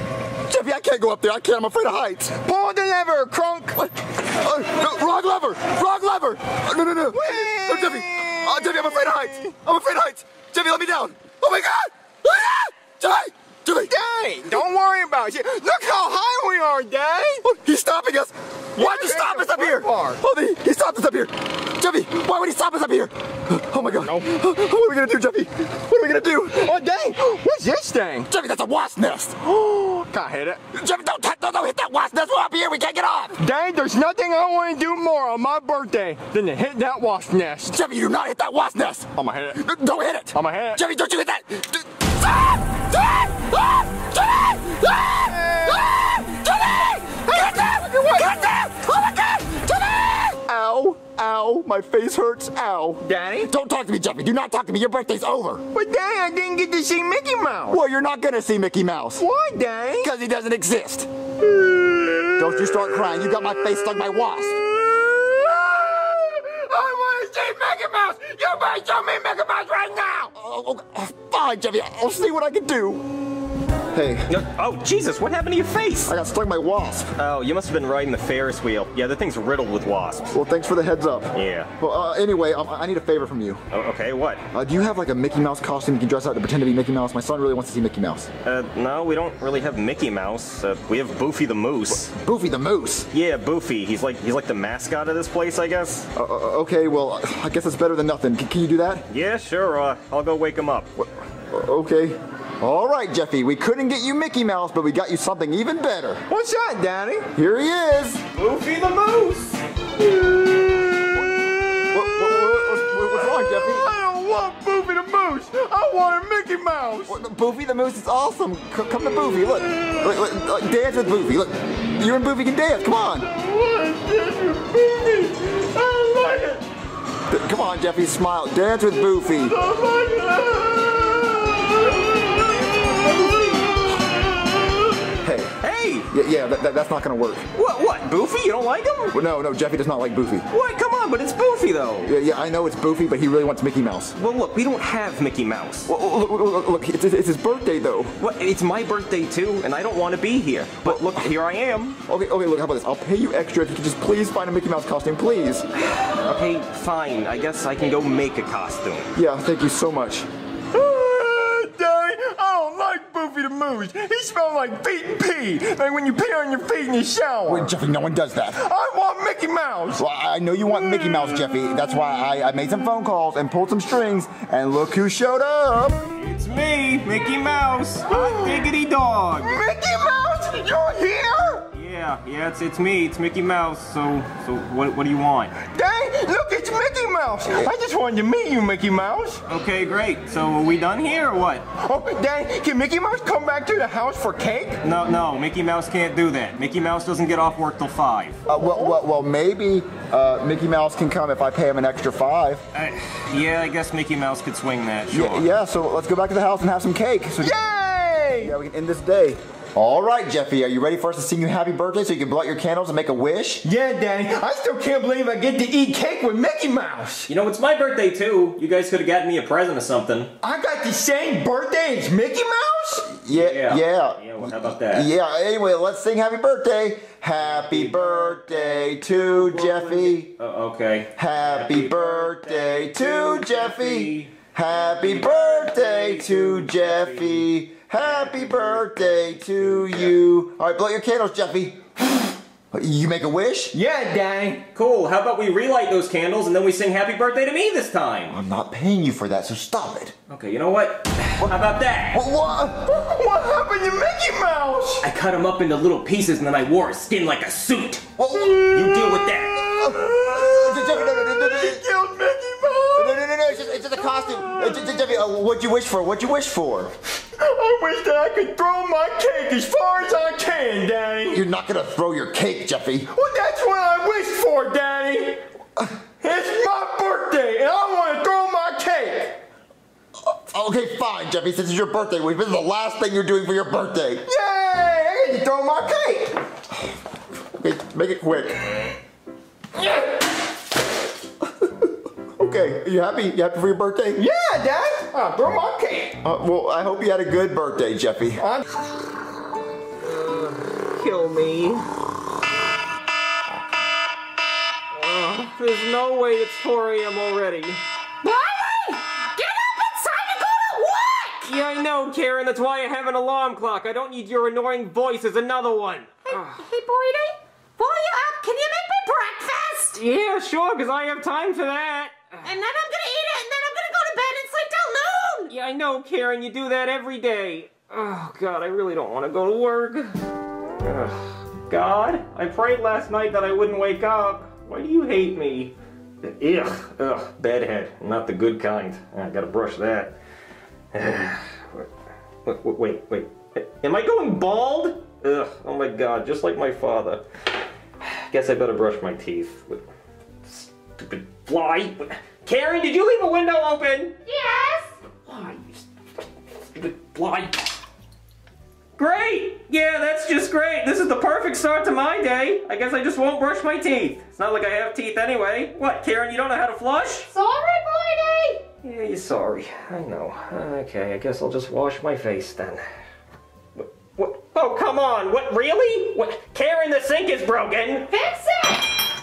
Jeffy, I can't go up there. I can't. I'm afraid of heights. Pull the lever, Kronk. What? Uh, no, wrong lever! Wrong lever! Uh, no, no, no! Oh, Jeffy! Oh, Jeffy, I'm afraid of heights! I'm afraid of heights! Jeffy, let me down! Oh my God! Ah! Jeffy! Daddy, don't worry about it. Look how high we are, Daddy. Oh, he's stopping us! Why'd you stop us up here? part. Oh, he, he stopped us up here! Jeffy, why would he stop us up here? Oh my God! What are we gonna do, Jeffy? What are we gonna do? Oh, dang. What's this thing? Jeffy, that's a wasp nest! Can't hit it. Jeffy, don't, don't, don't hit that wasp nest! We're up here! We can't get off! Dang, there's nothing I want to do more on my birthday than to hit that wasp nest. Jeffy, you do not hit that wasp nest! I'm gonna hit it. Don't hit it! I'ma hit it. Jeffy, don't you hit that! Ah! Jeffy! Jeffy! Get down! Get down! My Ow! Ow! My face hurts. Ow! Daddy? Don't talk to me, Jeffy. Do not talk to me. Your birthday's over. But Daddy, I didn't get to see Mickey Mouse. Well, you're not gonna see Mickey Mouse. Why, Daddy? Because he doesn't exist. Don't you start crying. You got my face stung by wasp. I want to see Mickey Mouse. You better show me Mickey Mouse right now. Oh, oh, fine, Jeffy. I'll see what I can do. Hey, oh, Jesus, what happened to your face? I got stung by wasp. Oh, you must have been riding the Ferris wheel. Yeah, the thing's riddled with wasps. Well, thanks for the heads up. Yeah. Well, uh, anyway, um, I need a favor from you. Oh, okay, what? Uh, do you have like a Mickey Mouse costume you can dress out to pretend to be Mickey Mouse? My son really wants to see Mickey Mouse. Uh, no, we don't really have Mickey Mouse. Uh, we have Boofy the Moose. Boofy the Moose. Yeah, Boofy. He's like he's like the mascot of this place, I guess. Uh, uh, okay, well, I guess it's better than nothing. C- can you do that? Yeah, sure. Uh, I'll go wake him up. Uh, okay. All right, Jeffy. We couldn't get you Mickey Mouse, but we got you something even better. What's that, Daddy? Here he is. Boofy the Moose. What, what, what, what's wrong, Jeffy? I don't want Boofy the Moose. I want a Mickey Mouse. What, Boofy the Moose is awesome. C- come to Boofy. Look. Look, look, look. Dance with Boofy. Look. You and Boofy can dance. Come on. I like it. Come on, Jeffy. Smile. Dance with Boofy. Yeah, yeah that, that- that's not gonna work. What, what, Boofy? You don't like him? Well, no, no, Jeffy does not like Boofy. What? Come on, but it's Boofy though. Yeah, yeah, I know it's Boofy, but he really wants Mickey Mouse. Well, look, we don't have Mickey Mouse. Well, look, look, look, look it's, it's his birthday though. What? It's my birthday too, and I don't want to be here. But look, oh. here I am. Okay, okay, look, how about this? I'll pay you extra if you can just please find a Mickey Mouse costume, please. Okay, fine. I guess I can go make a costume. Yeah, thank you so much. Daddy, I don't like Boofy the Moose. He smells like feet and pee. Like when you pee on your feet in the shower. Wait, Jeffy, no one does that. I want Mickey Mouse. Well, I know you want Mickey Mouse, Jeffy. That's why I, I made some phone calls and pulled some strings, and look who showed up. It's me, Mickey Mouse. Hot diggity dog. Mickey Mouse, you're here? Yeah, yeah, it's it's me. It's Mickey Mouse. So so what what do you want? Dang, look, it's Mickey Mouse. I just wanted to meet you, Mickey Mouse. Okay, great. So are we done here or what? Oh, dang, can Mickey Mouse come back to the house for cake? No, no, Mickey Mouse can't do that. Mickey Mouse doesn't get off work till five. Uh, well, well, well, maybe uh, Mickey Mouse can come if I pay him an extra five. Uh, yeah, I guess Mickey Mouse could swing that. Sure. Yeah, yeah, so let's go back to the house and have some cake. So, Yay! yeah, we can end this day. All right, Jeffy, are you ready for us to sing you happy birthday so you can blow out your candles and make a wish? Yeah, Danny. I still can't believe I get to eat cake with Mickey Mouse. You know, it's my birthday too. You guys could have gotten me a present or something. I got the same birthday as Mickey Mouse? Yeah, Yeah. yeah. Yeah, well, how about that? Yeah, anyway, let's sing happy birthday. Happy birthday to Jeffy. Uh, okay. Happy birthday to Jeffy. Happy birthday to Jeffy. Happy birthday to you. All right, blow your candles, Jeffy. You make a wish? Yeah, dang. Cool. How about we relight those candles and then we sing happy birthday to me this time? I'm not paying you for that, so stop it. Okay, you know what? How about that? What? what? What happened to Mickey Mouse? I cut him up into little pieces and then I wore his skin like a suit. what? You deal with that. Uh, No, no, it's just, it's just a costume. Uh, J- J- Jeffy, uh, what'd you wish for? What'd you wish for? I wish that I could throw my cake as far as I can, Daddy. You're not gonna throw your cake, Jeffy. Well, that's what I wish for, Daddy. It's my birthday, and I want to throw my cake. Okay, fine, Jeffy, since it's your birthday this is the last thing you're doing for your birthday. Yay! I get to throw my cake. Okay, make it quick. Okay, are you happy? You happy for your birthday? Yeah, Dad. Ah, I'll throw my cake. Uh, well, I hope you had a good birthday, Jeffy. I'm uh, Kill me. Oh, there's no way it's 4 a.m. already. Riley! Get up! It's time to go to work! Yeah, I know, Karen. That's why I have an alarm clock. I don't need your annoying voice as another one. Hey, ah. hey, Boydie, while you're up, can you make me breakfast? Yeah, sure, because I have time for that. Ah. And then I'm gonna eat it, and then I'm gonna go to bed and sleep till noon! Yeah, I know, Karen. You do that every day. Oh, God, I really don't want to go to work. Ugh. God, I prayed last night that I wouldn't wake up. Why do you hate me? Ugh, ugh, bedhead. Not the good kind. I gotta brush that. wait, wait, wait. Am I going bald? Ugh, oh my God, just like my father. Guess I better brush my teeth. Stupid fly. Karen, did you leave a window open? Yes! Why, you stupid fly. Great! Yeah, that's just great. This is the perfect start to my day. I guess I just won't brush my teeth. It's not like I have teeth anyway. What, Karen, you don't know how to flush? Sorry, Boydie! Yeah, you're sorry. I know. Okay, I guess I'll just wash my face then. What? what? Oh, come on. What, really? What? Karen, the sink is broken. Fix it!